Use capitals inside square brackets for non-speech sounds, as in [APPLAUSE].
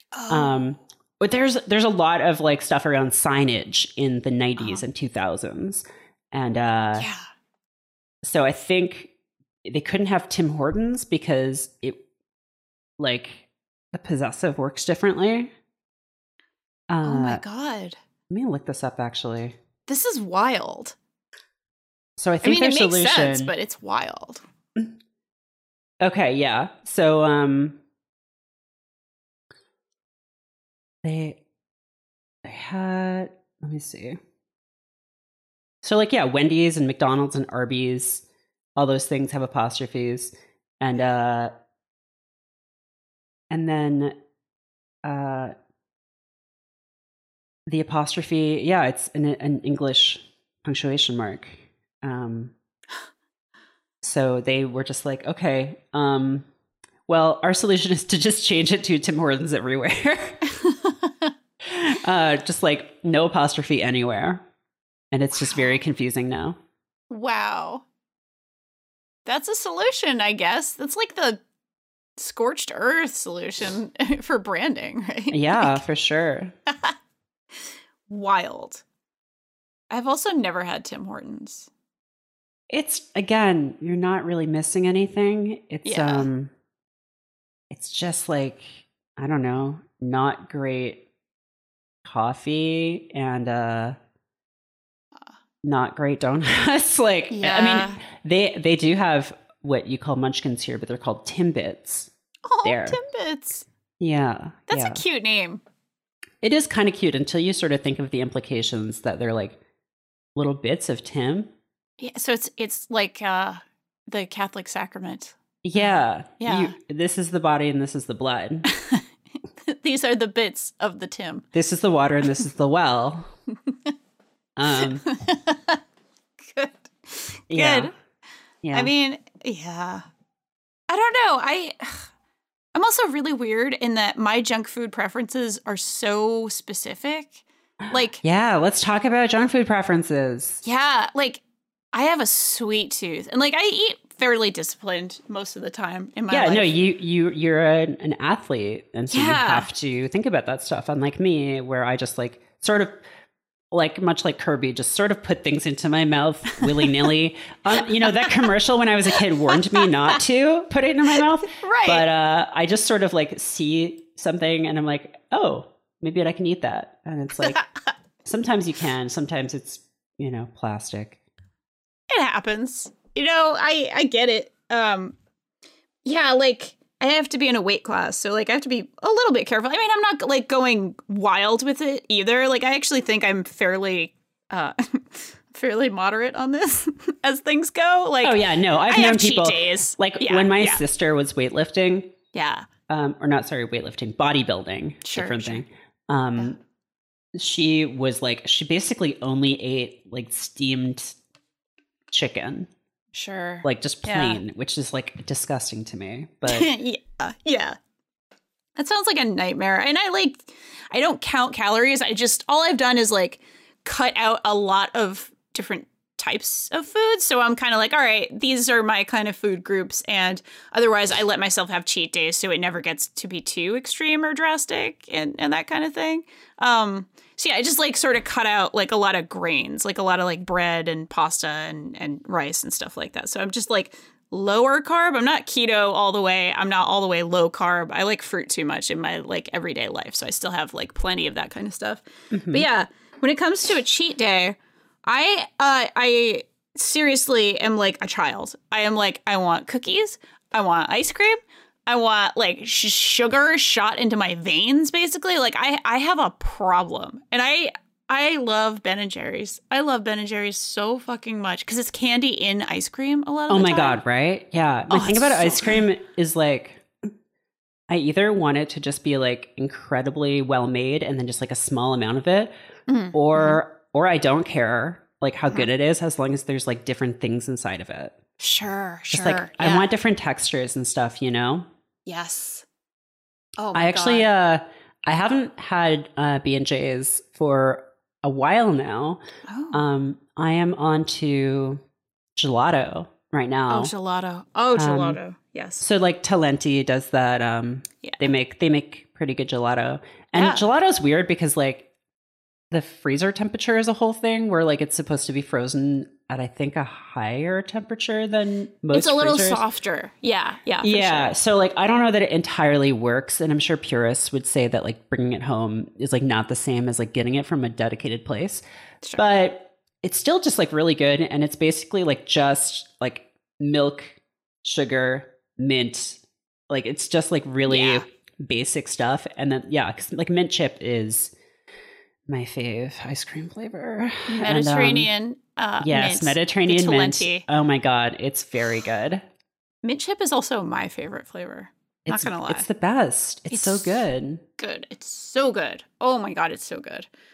oh, Um, but there's there's a lot of like stuff around signage in the 90s Uh-huh. and 2000s, and uh, yeah. so I think they couldn't have Tim Hortons because it like the possessive works differently. Uh, oh my god. Let me look this up actually. This is wild. So I think I mean, it their makes solution. sense, but it's wild. Okay, yeah. So um they had let me see. So like yeah, Wendy's and McDonald's and Arby's, all those things have apostrophes. And uh and then uh the apostrophe, yeah, it's an an English punctuation mark. Um so they were just like, okay, um, well, our solution is to just change it to Tim Hortons everywhere. [LAUGHS] uh, just like no apostrophe anywhere. And it's just very confusing now. wow. That's a solution, I guess. That's like the scorched earth solution [LAUGHS] for branding, right? [LAUGHS] Yeah, for sure. [LAUGHS] Wild. I've also never had Tim Hortons. It's again, you're not really missing anything. It's Yeah. um it's just like I don't know, not great coffee and uh not great donuts. [LAUGHS] like I mean, they they do have what you call munchkins here, but they're called Timbits. Oh, there. Timbits. Yeah. That's yeah. a cute name. It is kind of cute until you sort of think of the implications that they're like little bits of Tim. Yeah, so it's it's like uh the Catholic sacrament. Yeah. Yeah. You, this is the body and this is the blood. [LAUGHS] [LAUGHS] These are the bits of the Tim. this is the water and this is the well. [LAUGHS] Um, Good. yeah. Good. Yeah. I mean, yeah. I don't know. I I'm also really weird in that my junk food preferences are so specific. Like [GASPS] yeah, let's talk about junk food preferences. yeah, like I have a sweet tooth and like I eat fairly disciplined most of the time in my yeah, life. no, you you you're an, an athlete, and so you have to think about that stuff. Unlike me, where I just like sort of like much like Kirby, just sort of put things into my mouth willy nilly. um, [LAUGHS] you know, that commercial when I was a kid warned me not to put it in my mouth. Right. But uh, I just sort of like see something and I'm like, oh, maybe I can eat that. And it's like, [LAUGHS] sometimes you can, sometimes it's, you know, plastic. it happens. You know, I I get it. Um yeah, like I have to be in a weight class, so like I have to be a little bit careful. I mean, I'm not like going wild with it either. Like I actually think I'm fairly uh [LAUGHS] fairly moderate on this [LAUGHS] as things go. Like Oh, yeah. No, I've I known people. days. Like Yeah, when my yeah. sister was weightlifting, Yeah. um, or not sorry, weightlifting, bodybuilding, Sure, different sure. thing. Um, she was like, she basically only ate like steamed chicken, Sure. like just Yeah. plain, which is like disgusting to me. [LAUGHS] But yeah, yeah. That sounds like a nightmare. And I like, I don't count calories. I just, all I've done is like cut out a lot of different types of foods. So I'm kind of like, all right, these are my kind of food groups. And otherwise, I let myself have cheat days so it never gets to be too extreme or drastic and, and that kind of thing. Um, so yeah, I just like sort of cut out like a lot of grains, like a lot of like bread and pasta and, and rice and stuff like that. So I'm just like lower carb. I'm not keto all the way. I'm not all the way low carb. I like fruit too much in my like everyday life. So I still have like plenty of that kind of stuff. But yeah, when it comes to a cheat day, I uh I seriously am like a child. I am like I want cookies, I want ice cream, I want like sh- sugar shot into my veins basically. Like I I have a problem. And I I love Ben and Jerry's. I love Ben and Jerry's so fucking much cuz it's candy in ice cream a lot of oh my time. god, right? Yeah. The Oh, thing about so ice cream is like. I either want it to just be like incredibly well made and then just like a small amount of it, Mhm. or or I don't care like how Mm-hmm. good it is as long as there's like different things inside of it. Sure, sure. Just like I want different textures and stuff, you know. Yes. Oh my I actually God. uh I haven't had uh B and J's for a while now. oh. Um I am on to gelato right now. oh, gelato. Oh, Um, gelato. yes. so like Talenti does that um Yeah. they make they make pretty good gelato. And Yeah. gelato's weird because like the freezer temperature is a whole thing where like it's supposed to be frozen at I think a higher temperature than most it's a little freezers. softer. Yeah, yeah. for yeah sure. so like i don't know that it entirely works and i'm sure purists would say that like bringing it home is like not the same as like getting it from a dedicated place Sure. but it's still just like really good and it's basically like just like milk sugar mint like it's just like really Yeah. basic stuff and then yeah 'cause, like mint chip is my fave ice cream flavor And, um, Mediterranean. uh, yes mint, mediterranean mint oh my god it's very good Mint chip is also my favorite flavor. Not it's, gonna lie. It's the best. It's, so good. good. It's so good. Oh my god, it's so good.